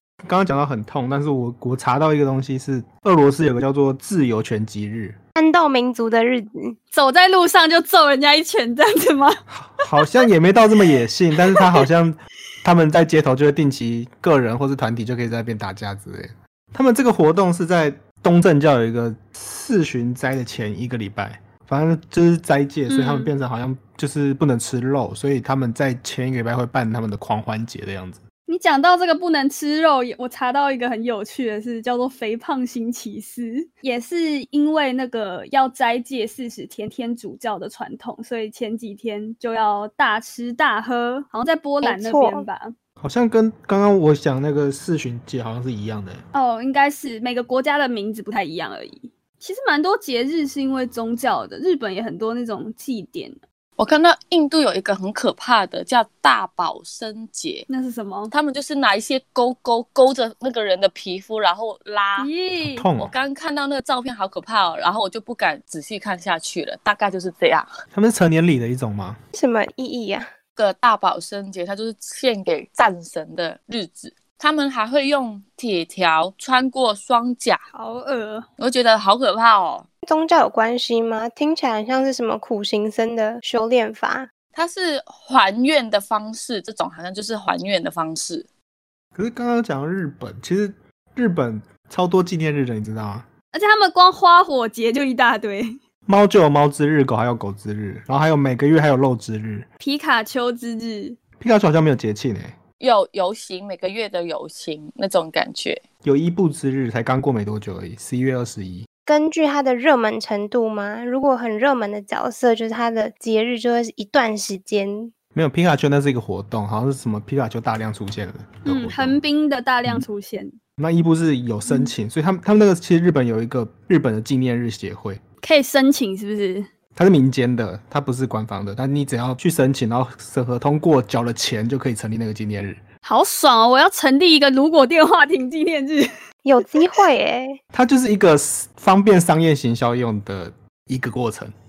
刚刚讲到很痛，但是我我查到一个东西是俄罗斯有个叫做自由拳击日，战斗民族的日子，走在路上就揍人家一拳这样子吗？好像也没到这么野性，但是他好像 他们在街头就会定期个人或是团体就可以在那边打架之类的。他们这个活动是在东正教有一个四旬斋的前一个礼拜，反正就是斋戒，所以他们嗯变成好像就是不能吃肉，所以他们在前一个礼拜会办他们的狂欢节的样子。你讲到这个不能吃肉，也我查到一个很有趣的事，叫做“肥胖星期四”，也是因为那个要斋戒四十天天主教的传统，所以前几天就要大吃大喝，好像在波没兰那错边吧？好像跟刚刚我讲那个四旬节好像是一样的欸，哦，应该是每个国家的名字不太一样而已。其实蛮多节日是因为宗教的，日本也很多那种祭典，我看到印度有一个很可怕的叫大保生节，那是什么？他们就是拿一些钩钩勾着那个人的皮肤，然后啊拉。咦，痛我哦！刚看到那个照片好可怕哦，然后我就不敢仔细看下去了，大概就是这样。他们是成年礼的一种吗？什么意义啊？这个大保生节，它就是献给战神的日子。他们还会用铁条穿过双甲，好恶，哦我觉得好可怕哦。宗教有关系吗？听起来很像是什么苦行僧的修炼法。它是还愿的方式，这种好像就是还愿的方式。可是刚刚讲到日本，其实日本超多纪念日的，你知道吗？而且他们光花火节就一大堆，猫就有猫之日，狗还有狗之日，然后还有每个月还有肉之日。皮卡丘之日。皮卡丘好像没有节庆欸诶，有游行，每个月的游行那种感觉。有伊布之日才刚过没多久而已，十一月二十一。根据它的热门程度吗？如果很热门的角色，就是它的节日就会是一段时间。没有皮卡丘，那是一个活动，好像是什么皮卡丘大量出现了。嗯，横滨的大嗯量出现，那伊布是有申请，所以他们他们那个其实日本有一个日本的纪念日协会，可以申请是不是？它是民间的，它不是官方的，但你只要去申请，然后审核通过，缴了钱就可以成立那个纪念日。好爽哦！我要成立一个如果电话亭纪念日， 有机会哎、它就是一个方便商业行销用的一个过程。